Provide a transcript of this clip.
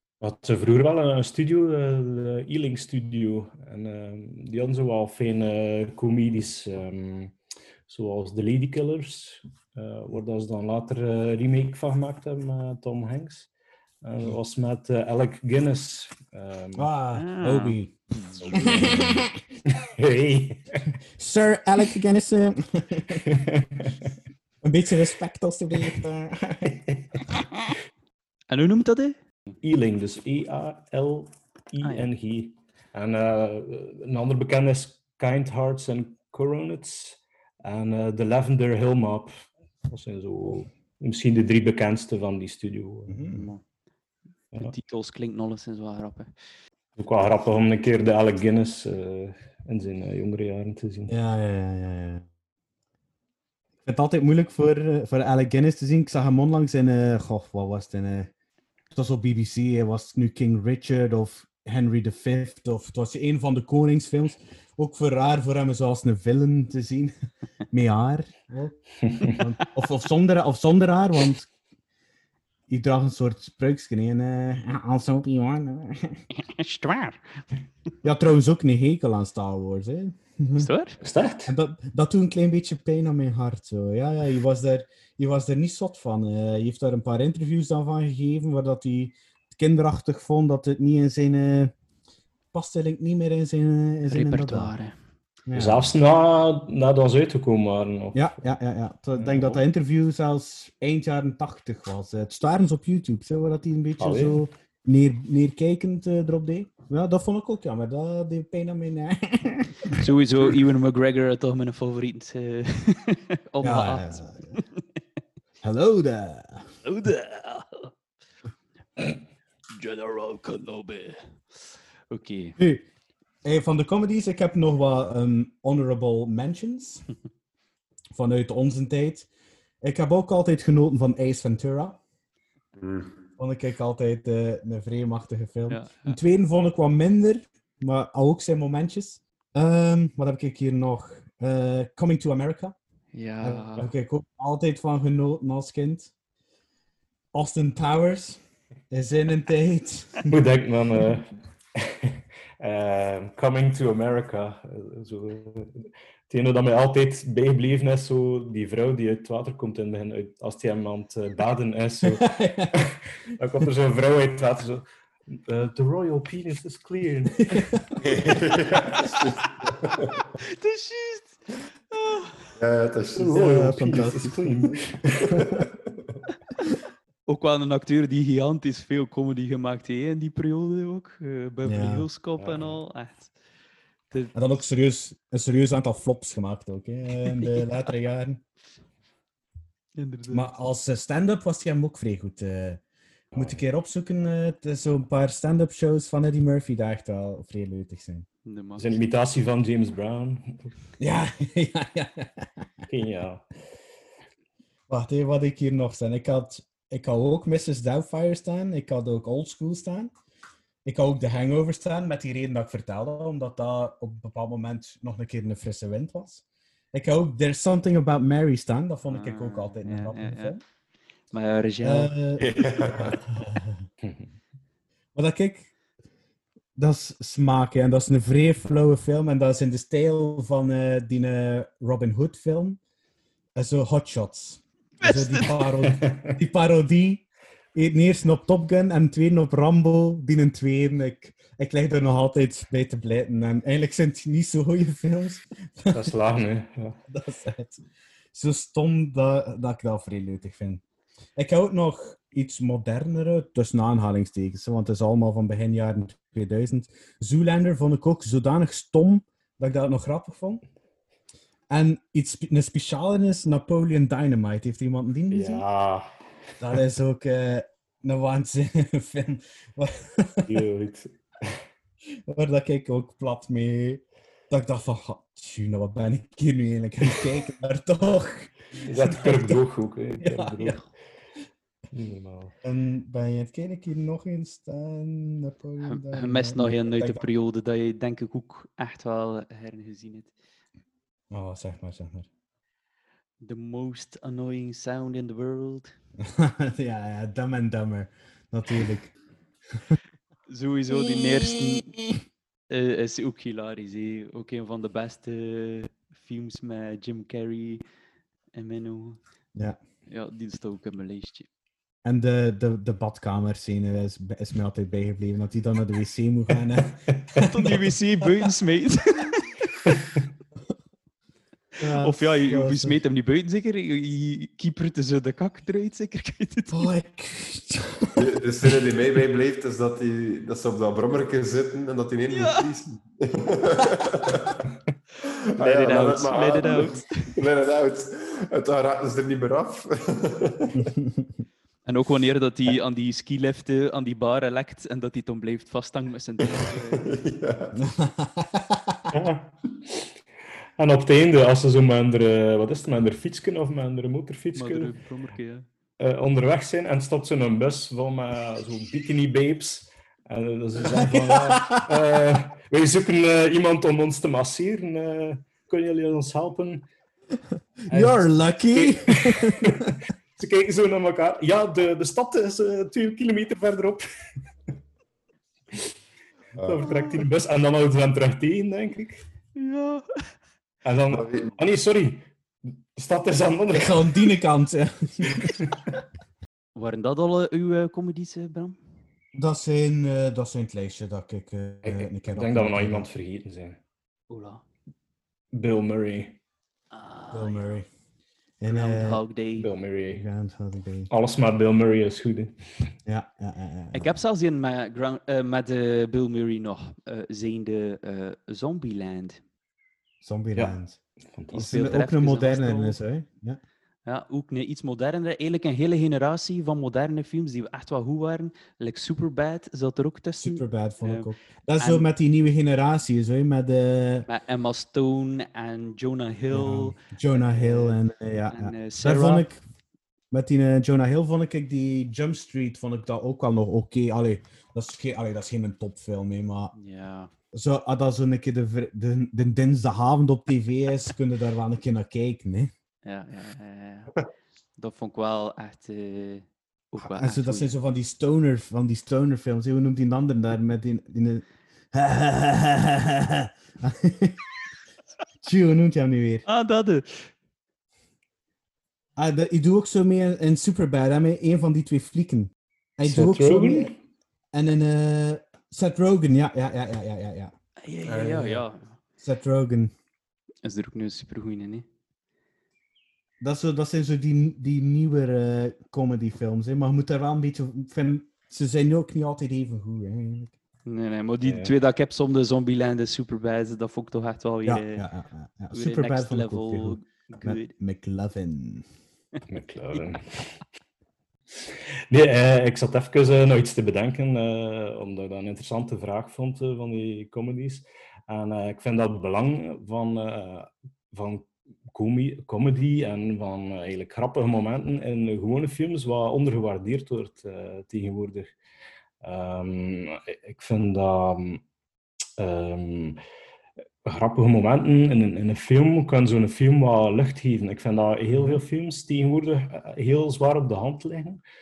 Had ze vroeger wel een studio, eh, de Ealing Studio. En ehm, die hadden zo wel fijne comedies, ehm, zoals The Ladykillers, eh waar dat ze dan later een remake van gemaakt hebben met Tom Hanks. En dat was met eh, Alec Guinness. ehm, ah, Ah. Obi. hey. Sir Alec Guinness. eh. Een beetje respect alstublieft. eh. En hoe noemt dat? Hè? Ealing, dus E-A-L-I-N-G. En eh, een ander bekend is Kind Hearts and Coronets en eh The Lavender Hill Map. Dat zijn zo misschien de drie bekendste van die studio. Maar De Ja. titels klinkt nog eens wel grappig. Ook wel grappig om een keer de Alec Guinness eh, in zijn eh, jongere jaren te zien. Ja, ja, ja, ja, ja. Ik vind het altijd moeilijk voor, eh, voor Alec Guinness te zien. Ik zag hem onlangs in, eh goh, wat was het? In, eh, het was op BBC, hè. was het nu King Richard of Henry V? Of het was een van de koningsfilms. Ook voor raar voor hem zoals een villain te zien. Met haar. Of, of, zonder, of zonder haar, want die draagt een soort spruikje. hè. En, eh, als op Johan. Is het waar? Ja, trouwens ook een hekel aan Star Wars. Hè. Is het waar? Is dat dat, dat doet een klein beetje pijn aan mijn hart. Zo. Ja, ja, je, was daar, je was er niet zot van. Eh, je heeft daar een paar interviews dan van gegeven, waar dat hij het kinderachtig vond dat het niet in zijn... eh past eigenlijk niet meer in zijn, eh, in zijn Repertoire. Ja. Zelfs na, nadat ze uitgekomen waren. Nog. Ja, ja, ja, ja. Ik denk dat dat interview zelfs eind jaren 80 was. Eh, Het staat eens op YouTube, zo, waar dat hij een beetje Allee. zo neer, neerkijkend eh, erop deed. Ja, dat vond ik ook jammer. Dat deed pijn aan mijn... eh, Sowieso, Ewan McGregor, toch mijn favoriet. eh op ja, de ja, Hallo daar. De- General Kenobi. Oké. Nu, Hey, van de comedies, ik heb nog wat ehm, honorable mentions. vanuit onze tijd. Ik heb ook altijd genoten van Ace Ventura. Hmm. Vond ik altijd eh, een vreemachtige film. Ja, Een tweede vond ik wat minder, maar ook zijn momentjes. Ehm, wat heb ik hier nog? Eh, Coming to America. Ja. Daar heb ik ook altijd van genoten als kind. Austin Powers. Is in een tijd. Hoe denkt man? eh, eh, coming to America. eh, zo, het ene dat mij altijd bijgebleven is, zo, die vrouw die uit het water komt in het begin, uit- als die hem aan het eh, baden is. Zo. Dan komt er zo'n vrouw uit het water zo. the royal penis is clear. Juist. Ah. Ja, dat is Ja, fantastisch. Ook wel een acteur die gigantisch veel comedy gemaakt heeft in die periode ook. Eh Beverly Ja. Hills Cop Ja. en al. Echt. De- En dan ook serieus, een serieus aantal flops gemaakt ook, hè, in de latere jaren. inderdaad. Maar als eh, stand-up was hij hem ook vrij goed. eh. Moet ik een keer opzoeken. eh, het is zo'n paar stand-up shows van Eddie Murphy die echt wel vrij leutig zijn. Zijn imitatie van James Brown. Ja, ja, ja. Geniaal. Wacht even wat ik hier nog zijn. Ik had, ik had ook Mrs. Doubtfire staan. Ik had ook Old School staan. Ik had ook The Hangover staan, met die reden dat ik vertelde, omdat dat op een bepaald moment nog een keer een frisse wind was. Ik had ook There's Something About Mary staan. Dat vond ik ook Ah, altijd een grappige ja, ja. film. Maar ja, Regina, Eh, maar dat ik... Dat is smaak, hè, en dat is een vrij flauwe film. En dat is in de stijl van eh, die eh, Robin Hood film. En zo Hot Shots. Zo die, paro die parodie. Eén eerst op Top Gun en tweede op Rambo. Die een tweede. Ik, ik leg er nog altijd bij te blijten. En eigenlijk zijn het niet zo goede films. Dat is laag, hè. Ja. dat is het. Zo stom dat, dat ik dat vrij leutig vind. Ik heb ook nog iets modernere, tussen aanhalingstekens, want het is allemaal van begin jaren 2000. Zoolander vond ik ook zodanig stom dat ik dat nog grappig vond. En iets, een speciale is Napoleon Dynamite. Heeft iemand die gezien? Ja, Dat is ook eh, een waanzinnige film. Waar, dat ik ook plat mee... Dat ik dacht van, "Ha, tjuna, wat ben ik hier nu eigenlijk aan het kijken? Maar toch... Je zet Kirk Droog ook, hè. Ja, ja. Niet normaal. En ben je het ik hier nog eens staan? Napoleon je, mist nog een uit de periode dat je denk ik ook echt wel hergezien hebt. Oh, zeg maar, zeg maar. The most annoying sound in the world. ja, ja, Dumb and Dumber. Natuurlijk. Sowieso die eerste eh, is ook hilarisch. Ook een van de beste films met Jim Carrey en Menno. Ja. Ja, die staat ook in mijn lijstje. En de, de, de badkamerscène is, is mij altijd bijgebleven. Dat hij dan naar de wc moet gaan. Tot die wc buiten smijt. Of ja, je, je smijt hem niet buiten zeker. Je, je keepert er zo de kak eruit zeker. Het. Oh. De, de scène die mij bijblijft is dat, die, dat ze op dat brommerke zitten en dat die een Ja. moet vriezen. Let it out, het let it out. Let it out. Dan raken ze er niet meer af. En ook wanneer dat hij aan die skiliften, aan die baren lekt en dat hij dan blijft vasthangen met zijn eh, ja. Ja. En op het einde, als ze zo met een, wat is het, met een fietsje of met een ja. eh, onderweg zijn en stopt ze een bus vol met zo'n bikini babes. En dan ze zeggen van, ja, eh, wij zoeken eh, iemand om ons te masseren. eh, kunnen jullie ons helpen? En You're lucky! ze kijken zo naar elkaar. Ja, de, de stad is eh, twee kilometer verderop. Dan vertrekt die bus en dan houden ze hem terug tegen, denk ik. Ja. En dan... Ah nee, sorry. De stad is aan de andere ik ga aan die kant. Waren dat al eh, uw eh, comedies, Bram? Dat zijn, eh, dat zijn het lijstje dat ik eh, Ik, ik keer denk dat we nog iemand vergeten zijn. Ola. Bill Murray. Ah, Bill Murray. En, eh, Groundhog Day. Bill Murray. Groundhog Day. Alles met Bill Murray is goed. Hè. Ja, ja, ja. ja. Ik heb zelfs een met, Ground, eh, met eh, Bill Murray nog, eh zijnde eh Zombieland. Zombieland. Die Dat is speelt er ook een moderne in, is, hè? Ja. Ja, ook een iets modernere. Eigenlijk een hele generatie van moderne films die echt wel goed waren. Like Superbad zat er ook tussen. Superbad vond ik Eh, ook. Dat is en- zo met die nieuwe generatie, zo, met eh, Met Emma Stone en Jonah Hill. ja, Jonah Hill en eh, ja. en, ja. eh, Daar Sarah. vond ik, met die eh, Jonah Hill vond ik die Jump Street vond ik dat ook wel nog oké. Allee, dat is geen, allee, dat is geen topfilm, hè, maar Ja. zo, als dat zo een keer de, de, de dinsdagavond op tv is, kun je daar wel een keer naar kijken. Hè. Ja, ja. Dat vond ik wel echt. eh, ook wel En echt zo, dat zijn zo van die stoner, van die stoner films. Hoe noemt die een ander daar met die... die Tjoe, hoe noemt hij hem nu weer? Ah, dat de. Ah, dat, ik doe ook zo mee in Superbad, hè, met een van die twee flieken. Hij doet ook zo mee. En in eh Seth Rogen, ja, ja, ja, ja, ja, ja, ja. Ja, ja, ja. ja. Seth Rogen. Is er ook nu een supergoeie in, hè? Dat, zo, dat zijn zo die, die nieuwere eh, comedyfilms, hè. maar je moet daar wel een beetje... Vind, ze zijn ook niet altijd even goed, eigenlijk. Nee, nee, maar die Ja. twee dat ik heb, som de Zombieland en Superbad, dat vond ik toch echt wel weer, Ja, eh, ja, ja. ja, Superbad next level. Met McLovin. McLaren. Nee, eh, ik zat even eh, nog iets te bedenken, eh, omdat ik dat een interessante vraag vond eh, van die comedies. En eh, ik vind dat het belang van, eh, van comedy en van eh, eigenlijk grappige momenten in gewone films wat ondergewaardeerd wordt eh, tegenwoordig. Ehm, ik vind dat ehm, grappige momenten in een, in een film kan zo'n film wat lucht geven. Ik vind dat heel veel films tegenwoordig eh, heel zwaar op de hand liggen,